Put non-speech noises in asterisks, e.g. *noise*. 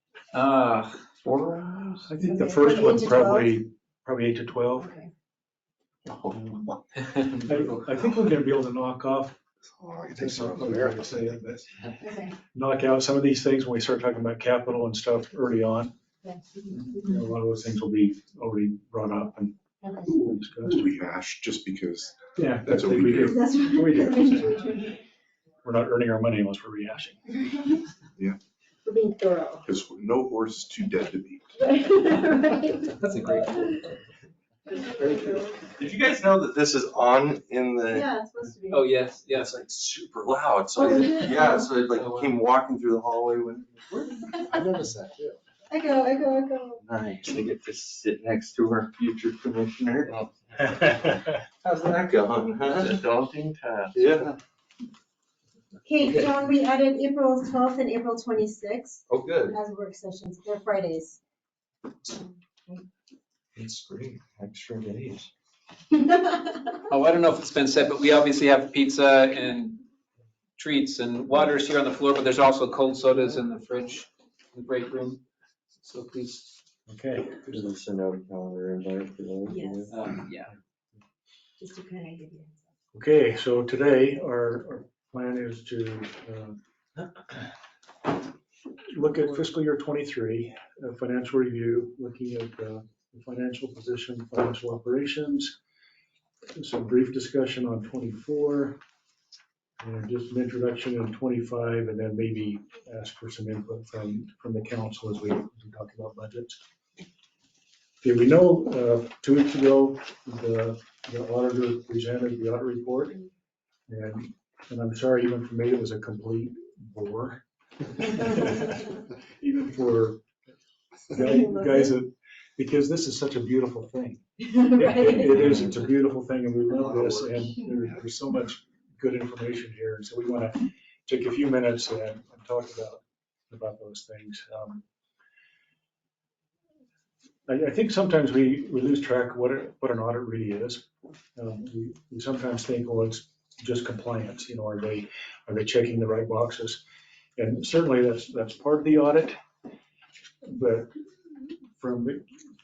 Uh, four, I think the Okay, first from eight one to probably, probably 8 to 12. Okay. Oh, I I *laughs* think we're gonna be able to knock off, I could take that's some not of the way to America. say it, but Okay. knock out some of these things when we start talking about capital and stuff early on. Yeah. You know, A lot of those things will be already brought up and Mm-hmm. Okay. discussed. We hash just because Yeah, That's what I think we do. That's what- We do. *laughs* We're not earning our money unless we're rehashing. Yeah. We're being thorough. because no horse is too dead to beat. Right? that's a great. Did you guys know that this is on in *laughs* the, Yeah, it's supposed to be. Oh, yes, yeah, yes. it's like super loud, so, Oh, I- yeah. *laughs* yeah, so I Oh, wow. like came walking through the hallway when. *laughs* *laughs* I noticed that too. Echo, echo, echo. Nice, I get to sit next to our future commissioner. How's that going, huh? daunting task. Yeah, Okay, John, we added April 12th and April 26th oh, good. as work sessions. They're Fridays. It's great. Extra days. Oh, I don't know if it's been said, but we obviously have pizza and treats and waters here on the floor, but there's also cold sodas in the fridge, in the break room. So please, *laughs* Okay. Just gonna send out a calendar invite for those. *laughs* Yes, um, yeah. just to kind of give you. Okay, so today, our, our plan is to uh, look at fiscal year twenty-three, uh, financial review, looking at uh, the financial position, financial operations, some brief discussion on twenty-four, and just an introduction in twenty-five, and then maybe ask for some input from, from the council as we as we talk about budgets. Okay, we know, uh, two weeks ago, the the auditor presented the audit report. And, and I'm sorry, even for me, it was a complete bore. *laughs* Even for guy- guys that, because this is such a beautiful thing. *laughs* It- It *laughs* it is, it's a beautiful thing and we love this and there- there's so much good information here. And so we want to take a few minutes and and talk about, about those things. Um, I, I think sometimes we, we lose track of what, a- what an audit really is. Um, We we sometimes think, well, it's just compliance, you know, are they, are they checking the right boxes? And certainly that's, that's part of the audit. But from, the-